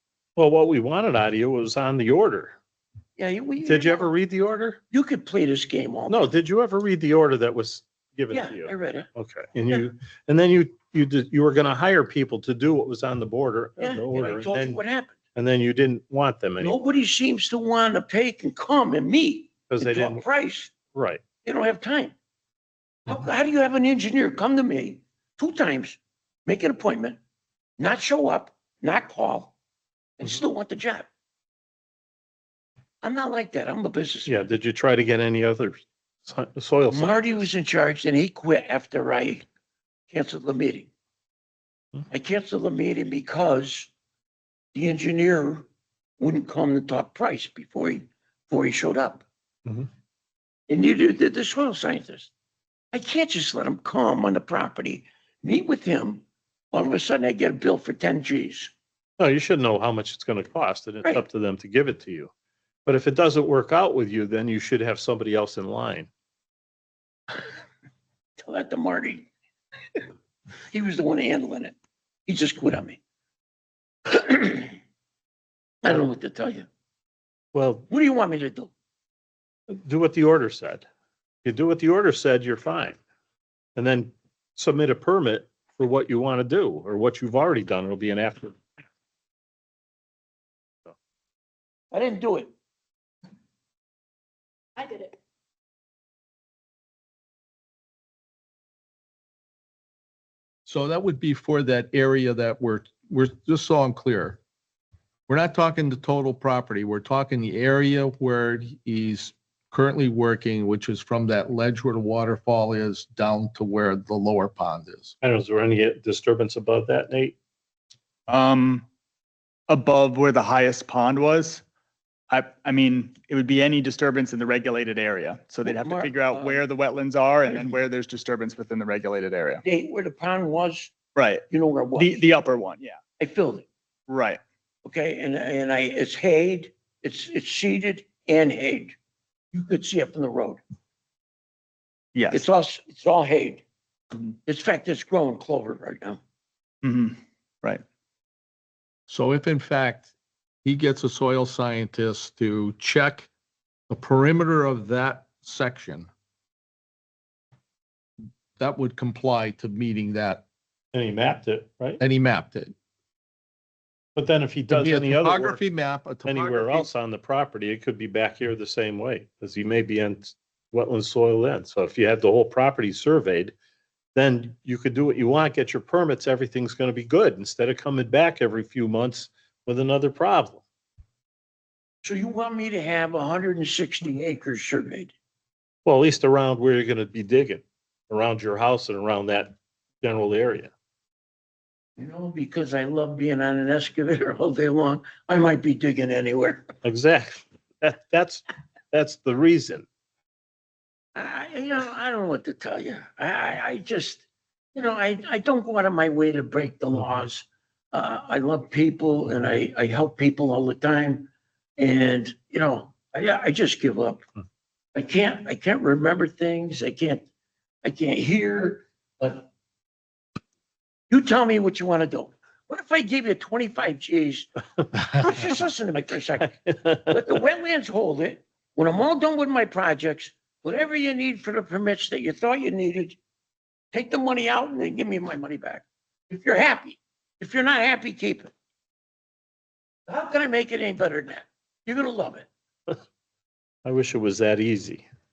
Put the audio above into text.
Well, what we wanted out of you was on the order. Yeah, you. we- Did you ever read the order? You could play this game all. No, did you ever read the order that was given Yeah, to I you? read it. Okay, and you, and then you, you did, you were gonna hire people to do what was on the border, uh, Yeah, the and order, I and told you then, what happened. and then you didn't want them anymore Nobody seems to want to pay and come and meet. because they and talk didn't, Price, right. they don't have time. How, Uh-huh. how do you have an engineer come to me two times, make an appointment, not show up, not call, and Mhm. still want the job? I'm not like that. I'm a businessman. Yeah, did you try to get any other so- soil? samples? Marty was in charge and he quit after I canceled the meeting. Hmm. I canceled the meeting because the engineer wouldn't come to talk price before he, before he showed up. Mhm. And neither did the soil scientist. I can't just let him come on the property, meet with him. All of a sudden I get a bill for ten Gs. No, you should know how much it's gonna cost and it's Right. up to them to give it to you. But if it doesn't work out with you, then you should have somebody else in line. Tell that to Marty. He was the one handling it. He just quit on me. I don't know what to tell you. Well, What do you want me to do? do what the order said. You do what the order said, you're fine. And then submit a permit for what you want to do or what you've already done. It'll be an after. I didn't do it. I did it. So that would be for that area that we're, we're, just so I'm clear. We're not talking the total property. We're talking the area where he's currently working, which is from that ledge where the waterfall is down to where the lower pond is. I don't know, is there any disturbance above that, Nate? um, above where the highest pond was. I, I mean, it would be any disturbance in the regulated area. So they'd have to Mar- figure out uh, where the wetlands are and then where there's disturbance within the regulated area. Date where the pond was, Right. you know where it was. The, the upper one. Yeah. I filled it, Right. okay? And, and I, it's hayed, it's, it's seeded and hayed. You could see it from the road. Yes. It's all, it's all hayed. Mhm. In fact, it's growing clover right now. Mhm. So if in fact he gets a soil scientist to check the perimeter of that section, that would comply to meeting that, And he mapped it, right? and he mapped it. But then if he Could does be a any other work topography map, a anywhere topography else on the property, it could be back here the same way. Cause he may be in wetland soil then. So if you had the whole property surveyed, then you could do what you want, get your permits, everything's gonna be good instead of coming back every few months with another problem. So you want me to have hundred and sixty acres surveyed? Well, at least around where you're gonna be digging, around your house and around that general area. You know, because I love being on an excavator all day long, I might be digging anywhere. Exactly. That, that's, that's the reason. I, I- you know, I don't know what to tell you. I, I, I just, you know, I, I don't go out of my way to break the laws. Uh, I love people and I, I help people all the time. And, you know, I, I just give up. I can't, I can't remember things. I can't, I can't hear, but you tell me what you want to do. What if I give you twenty-five Gs? Let's Just listen to me for a second. Let the wetlands hold it. When I'm all done with my projects, whatever you need for the permits that you thought you needed, take the money out and then give me my money back. If you're happy. If you're not happy, keep it. How can I make it any better than that? You're gonna love it. I wish it was that easy.